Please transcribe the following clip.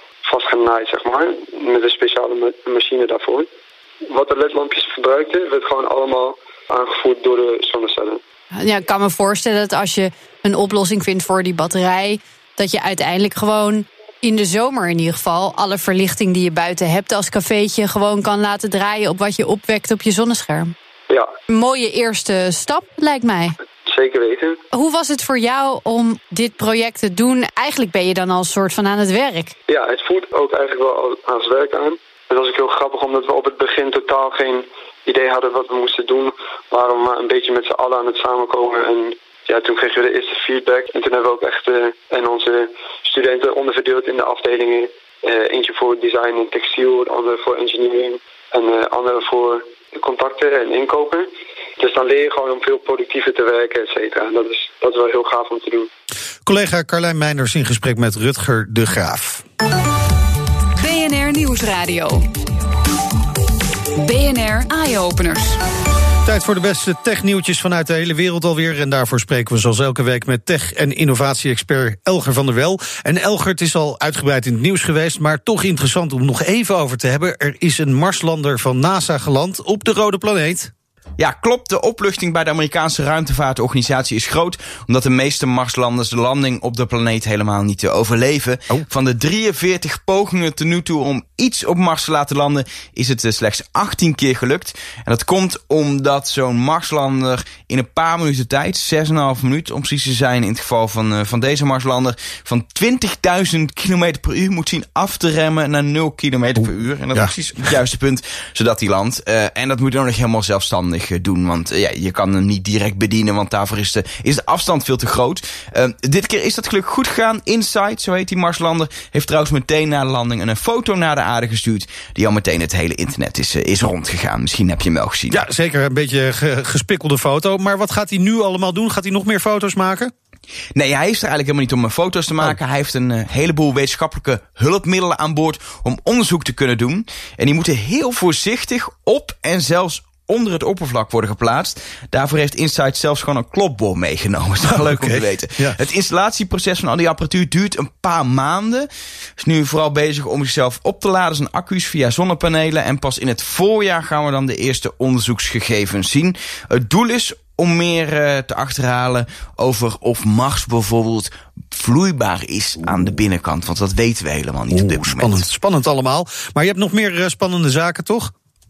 vastgenaaid, zeg maar. Met een speciale ma- machine daarvoor. Wat de ledlampjes verbruikten, werd gewoon allemaal aangevoerd door de zonnecellen. Ja, ik kan me voorstellen dat als je een oplossing vindt voor die batterij, dat je uiteindelijk gewoon in de zomer in ieder geval alle verlichting die je buiten hebt als cafeetje gewoon kan laten draaien op wat je opwekt op je zonnescherm. Ja, Een mooie eerste stap, lijkt mij. zeker weten. Hoe was het voor jou om dit project te doen? Eigenlijk ben je dan al een soort van aan het werk. Ja, het voelt ook eigenlijk wel als- werk aan. Het was ook heel grappig omdat we op het begin totaal geen idee hadden wat we moesten doen. We waren maar een beetje met z'n allen aan het samenkomen. En ja, toen kregen we de eerste feedback. En toen hebben we ook echt eh, en onze studenten onderverdeeld in de afdelingen. Eh, eentje voor design en textiel, de andere voor engineering. En eh andere voor contacten en inkopen. Dus dan leer je gewoon om veel productiever te werken, et cetera. En Dat is, dat is wel heel gaaf om te doen. Collega Carlijn Meinders in gesprek met Rutger de Graaf. BNR Nieuwsradio. BNR Eye-Openers. Tijd voor de beste technieuwtjes vanuit de hele wereld alweer. En daarvoor spreken we zoals elke week met tech- en innovatie-expert Elger van der Wel. En Elger, het is al uitgebreid in het nieuws geweest, maar toch interessant om nog even over te hebben. Er is een Marslander van NASA geland op de rode planeet. Ja, klopt. De opluchting bij de Amerikaanse ruimtevaartorganisatie is groot. Omdat de meeste Marslanders de landing op de planeet helemaal niet te overleven. Oh. Van de 43 pogingen tot nu toe om iets op Mars te laten landen, is het eh, slechts 18 keer gelukt. En dat komt omdat zo'n Marslander in een paar minuten tijd, 6,5 minuten om precies te zijn in het geval van, eh, van deze Marslander, van 20.000 km per uur moet zien af te remmen naar 0 km per uur. En dat Ja. is precies het juiste punt, zodat hij landt. Eh, en dat moet ook nog helemaal zelfstandig eh, doen, want eh, ja, je kan hem niet direct bedienen, want daarvoor is de, is de afstand veel te groot. Eh, dit keer is dat gelukkig goed gegaan. Insight, zo heet die Marslander, heeft trouwens meteen na de landing een foto naar de aarde gestuurd, die al meteen het hele internet is, eh, is rondgegaan. Misschien heb je hem wel gezien. Ja, zeker een beetje ge- gespikkelde foto. Maar wat gaat hij nu allemaal doen? Gaat hij nog meer foto's maken? Nee, hij is er eigenlijk helemaal niet om eh, foto's te maken. Oh. Hij heeft een heleboel wetenschappelijke hulpmiddelen aan boord om onderzoek te kunnen doen. En die moeten heel voorzichtig op en zelfs onder het oppervlak worden geplaatst. Daarvoor heeft Insight zelfs gewoon een klopbom meegenomen. Dat is wel leuk okay. om te weten. Ja. Het installatieproces van al die apparatuur duurt een paar maanden. Is nu vooral bezig om zichzelf op te laden zijn accu's via zonnepanelen. En pas in het voorjaar gaan we dan de eerste onderzoeksgegevens zien. Het doel is om meer uh, te achterhalen over of Mars bijvoorbeeld vloeibaar is aan de binnenkant. Want dat weten we helemaal niet Oeh, op dit moment. Spannend, spannend allemaal. Maar je hebt nog meer uh, spannende zaken, toch?